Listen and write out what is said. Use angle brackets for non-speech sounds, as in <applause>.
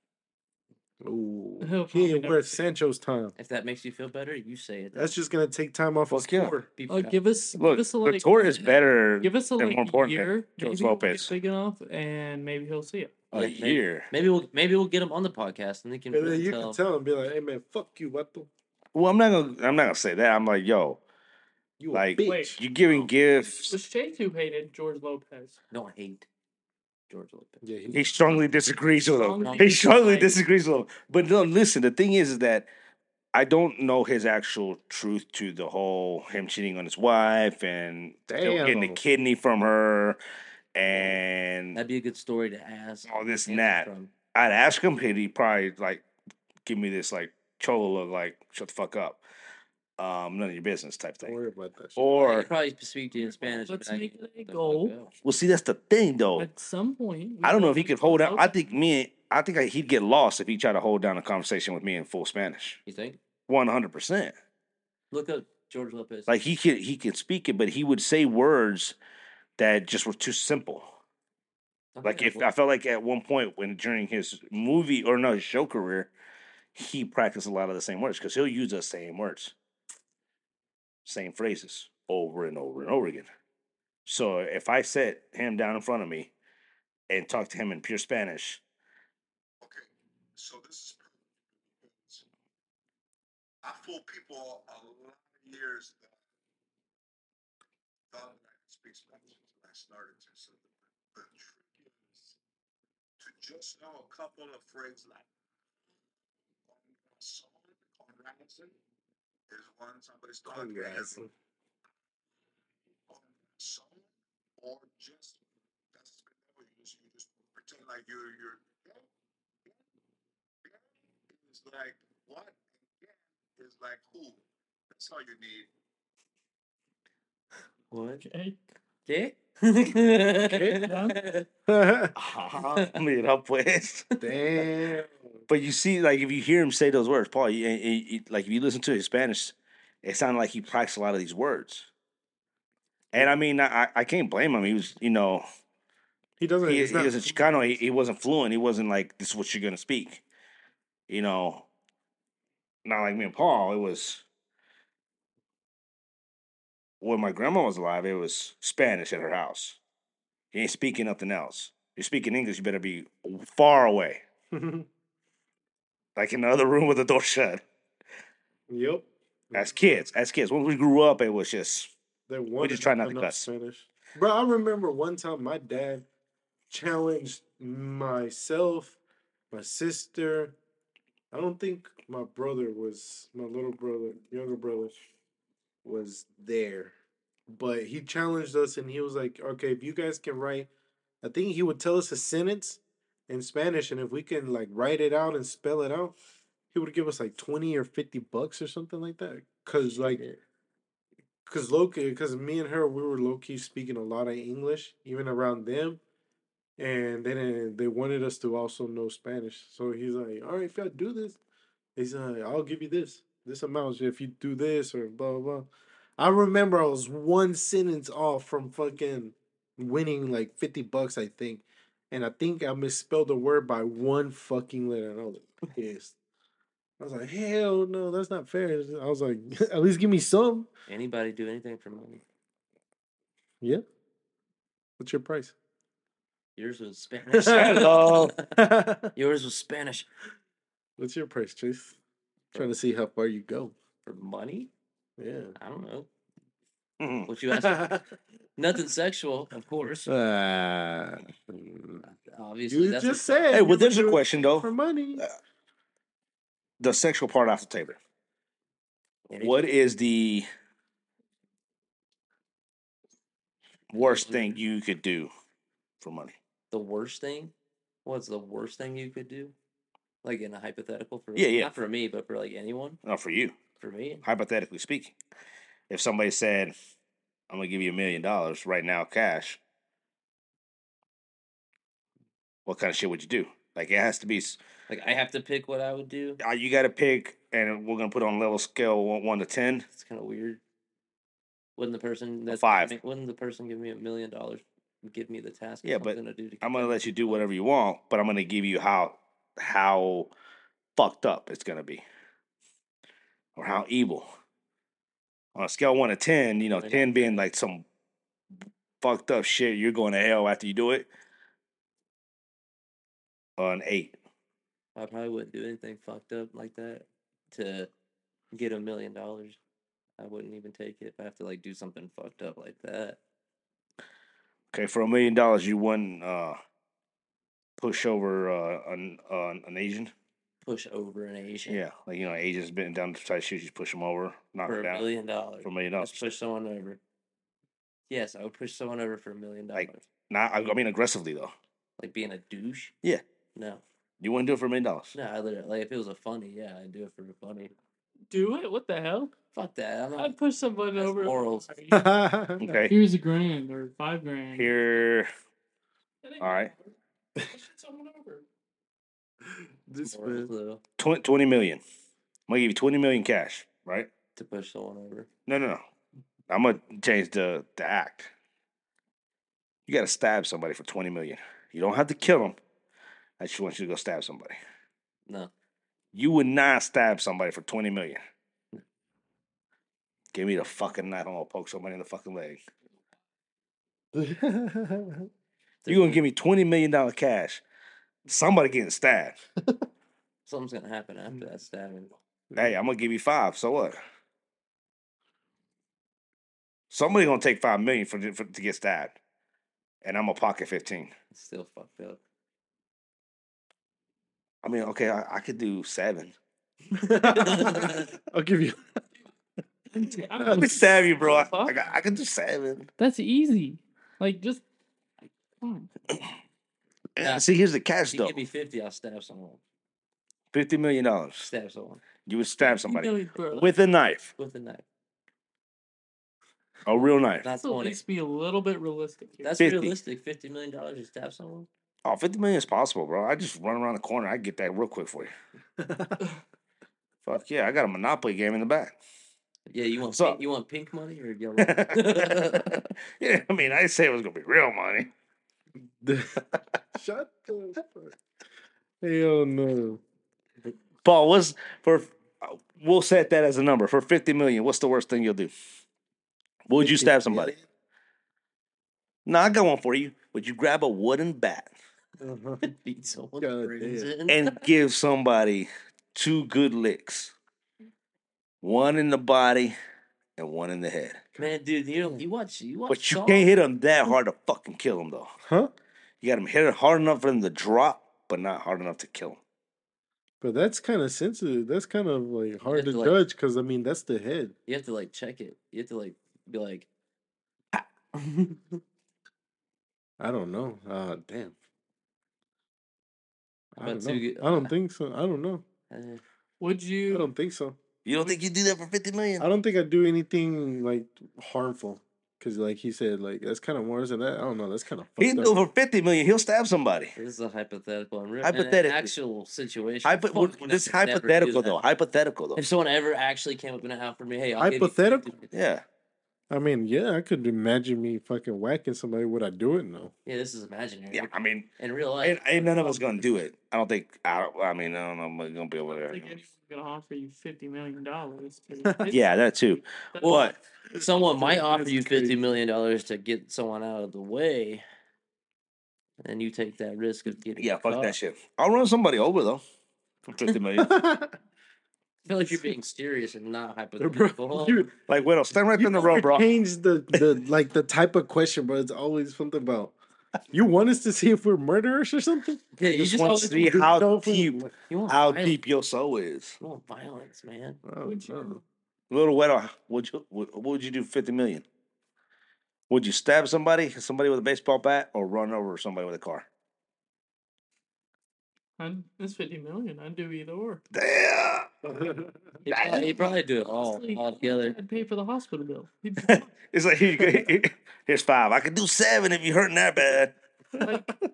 Ooh, He'll he probably ain't never worth say Sancho's time. If that makes you feel better, you say it. That's just gonna take time off his Fuck yeah. tour. Beef uh, it up. give us <laughs> Look, give us a the like tour is better. give us a and like more important than year. George maybe he'll get Lopez. big enough, and maybe he'll see it. A Yeah, maybe- year. Maybe we'll maybe we'll get him on the podcast and they can, And then really you can tell. tell him, be like, "Hey man, fuck you, what the? Well, I'm not gonna. I'm not gonna say that. I'm like, yo, You Like- a bitch." Wait. you giving gifts. Was Chase who hated George Lopez? Don't hate George Lopez. Yeah, he, He strongly disagrees with him. Strongly He strongly dislike. disagrees with him. But no, listen. The thing is, is that I don't know his actual truth to the whole him cheating on his wife and still Damn. getting a kidney from her, and That'd be a good story to ask. all this and answer that. from. I'd ask him, and he'd probably like give me this like cholo look, like shut the fuck up, um, none of your business type don't thing. worry about that. Shit. Or Or probably speak to you in Spanish. Let's but I- make it a the fuck oh, goal. up. well, see, that's the thing though. At some point, we I don't know will if he get could hold George out. I Lopez. think me, I think I- he'd get lost if he tried to hold down a conversation with me in full Spanish. You think? One hundred percent. Look up George Lopez. Like he could, he could speak it, but he would say words that just were too simple. Okay, Like if well, I felt like at one point when during his movie or no his show career, he practiced a lot of the same words because he'll use the same words, same phrases over and over and over again. So if I set him down in front of me and talk to him in pure Spanish, So this is because I fool people a lot of years that thought that I could speak Spanish until I started to. So the, the trick is to just know a couple of phrases like on song on Ransom is one somebody started Congrats. on song or just that's what you just you just pretend like you're you're yeah, yeah, yeah is like what and yeah is like who. That's all you need. What? Okay. Dick? no. Ah, mira, pues. <laughs> <laughs> Damn. But you see, like if you hear him say those words, Paul, you, you- you- like if you listen to his Spanish, it sounded like he practiced a lot of these words. And I mean, I, I- I can't blame him. He was, you know, He doesn't. he, he's he not was a <laughs> Chicano. He, he wasn't fluent. He wasn't like this is what you're gonna speak. You know, not like me and Paul. It was when my grandma was alive. It was Spanish at her house. You ain't speaking nothing else. You're speaking English. You better be far away, like in the other room with the door shut. yep. Mm-hmm. As kids, as kids, when we grew up, it was just They wanted just try not to enough cuss. Spanish. Bro, I remember one time my dad challenged myself, my sister. I don't think my brother was my little brother, younger brother, was there. But he challenged us and he was like, Okay, if you guys can write I think he would tell us a sentence in Spanish and if we can like write it out and spell it out, he would give us like twenty or fifty bucks or something like that. Cause like because Loki, because me and her, we were low key speaking a lot of English, even around them, and they didn't, they wanted us to also know Spanish. So he's like, "All right, if y'all do this, he's like, I'll give you this, this amount if you do this or blah blah." blah." I remember I was one sentence off from fucking winning like fifty bucks, I think, and I think I misspelled the word by one fucking letter, and I was like, pissed. I was like, hell no, that's not fair. I was like, <laughs> at least give me some. <laughs> Anybody do anything for money? Yeah. What's your <laughs> price? Yours was Spanish. Hello. <laughs> Yours was Spanish What's your price, Chase? Trying to see how far you go. for money? Yeah. I don't know. Mhm. What you asked? <laughs> Nothing sexual, of course. Ah. Obviously, you that's just said. Hey, you well, were there's a doing question things though. For money. Uh, The sexual part off the table. Anything. What is the worst thing Mhm. you could do for money? the worst thing. What's the worst thing you could do? Like in a hypothetical for Yeah, yeah. not for me, but for like anyone. Not for you, For me, hypothetically speaking. If somebody said, "I'm gonna give you a million dollars right now, cash," what kind of shit would you do? Like it has to be. s- like I have to pick what I would do. uh, You got to pick, and we're gonna put on level scale one, one to ten. It's kind of weird. Wouldn't the person that's five. giving- wouldn't the person give me a million dollars? and Give me the task. of Yeah, but something to do to I'm gonna contribute? let you do whatever you want, but I'm gonna give you how how fucked up it's gonna be, or how evil. On a scale of one to ten, you know, They're not ten being like some fucked up shit you're going to hell after you do it. On eight, I probably wouldn't do anything fucked up like that to get a million dollars. I wouldn't even take it if I have to like do something fucked up like that. okay, for a million dollars, you wouldn't uh, push over uh, an uh, an Asian. Push over an Asian Yeah, like you know, Asians been down to try to shoot you, push them over, knock for them a down million dollars. for a million Let's dollars. push someone over. Yes, I would push someone over for a million dollars. Like- Not, I I mean, aggressively though. Like being a douche. Yeah. No, You wouldn't do it for a million dollars. no. I literally like if it was a funny. Yeah, I'd do it for a funny. Do it? What the hell? Fuck that. I'm not. <laughs> I'd push somebody That's over. morals. <laughs> Okay, Here's a grand or five grand. here. That ain't all right. nothing. Push someone over. This <laughs> morals man. though, 20, 20 million. I'm gonna give you 20 million cash, right? to push someone over. No, no, no. I'm gonna change the, the act. You gotta stab somebody for 20 million. You don't have to kill them. I just want you to go stab somebody. No. You would not stab somebody for 20 million. Hmm. Give me the fucking knife. I'm gonna poke somebody in the fucking leg. You're gonna give me $20 million cash. Somebody getting stabbed. Something's gonna happen after that stabbing. Hey, I'm gonna give you five. So what? Somebody gonna take five million for, for to get stabbed, and I'm gonna pocket fifteen. It's still fucked up. I mean, okay, I, I could do seven. I'll give you. <laughs> <laughs> <laughs> Let me stab you, bro. I, I, got- I could do seven. That's easy. Like just. come Yeah. See, here's the catch if you though: give me fifty, I'll stab someone. fifty million dollars. Stab someone You would stab on. somebody You know it, bro. with a knife, with a knife. a real knife. Not Let's at twenty. least be a little bit realistic here. That's 50. realistic. Fifty million dollars, you stab someone. Oh, 50 million is possible, bro. I just run around the corner. I get that real quick for you. Fuck yeah, I got a Monopoly game in the back. Yeah, you want So- pink, you want pink money <laughs> or yellow? <laughs> yeah, I mean, I didn't say it was gonna be real money. Shut the fuck. Hell no. Paul, what's for? uh, We'll set that as a number for 50 million. What's the worst thing you'll do? Would you 50 stab somebody? No, I got one for you. Would you grab a wooden bat <laughs> Beat someone. Uh-huh. God brings damn. in. and give somebody two good licks? One in the body and one in the head. Man, dude, you don't, you watch you watch. But you Saw. can't hit them that hard to fucking kill them, though. Huh? You got them hit it hard enough for them to drop, but not hard enough to kill them. But that's kind of sensitive. That's kind of like hard have to to, like- judge because I mean that's the head. You have to like check it. You have to like be like. <laughs> "Ah." I don't know. Uh damn. I About don't, two know. good- I don't think so. I don't know. Uh, Would I you? don't think so. You don't think you do that for 50 million? I don't think I do anything like harmful. Cause like he said, like that's kind of worse than that. I don't know. That's kind of He do for 50 million, he'll stab somebody. this is a hypothetical. I'm re- Hypothetically. an actual situation. Hypo- Fuck, would- when I this is would never do hypothetical that. though. Hypothetical though. If someone ever actually came up in a house for me, hey, I'll give you Hypothetical? 50 Yeah. I mean, yeah, I could imagine me fucking whacking somebody. Would I do it? No. Yeah, this is imaginary. Yeah. I mean, In real life, ain't, ain't none of us gonna do it. I don't think. I don't. I mean, I don't know. if I'm gonna be over I there. think anyone's gonna offer you fifty million dollars. <laughs> Yeah, that too. But someone might Yeah, offer that's you crazy. fifty million dollars to get someone out of the way, and you take that risk of getting. yeah, fuck caught. that shit. I'll run somebody over though for 50 <laughs> million. I feel like you're being serious and <laughs> not bro, <laughs> hypothetical. you, like, wait, stand right there you in the road, bro. change the, the like the type of question, bro. It's always something about you want us to see if we're murderers or something. yeah, you just just wanna always <laughs> see want- We how know if we- deep- you want How violence. deep your soul is. You want violence, man. I don't <laughs> Would you- know. Little Weddle, would you? Would, what would you do? for 50 million. Would you stab somebody, somebody with a baseball bat, or run over somebody with a car? I'd- it's fifty million. I'd do either or. Damn. You probably, you'd probably do it all Honestly, all together. I'd pay for the hospital bill. <laughs> He'd- It's like here you go. Here's five. I could do seven if you hurting that bad. like,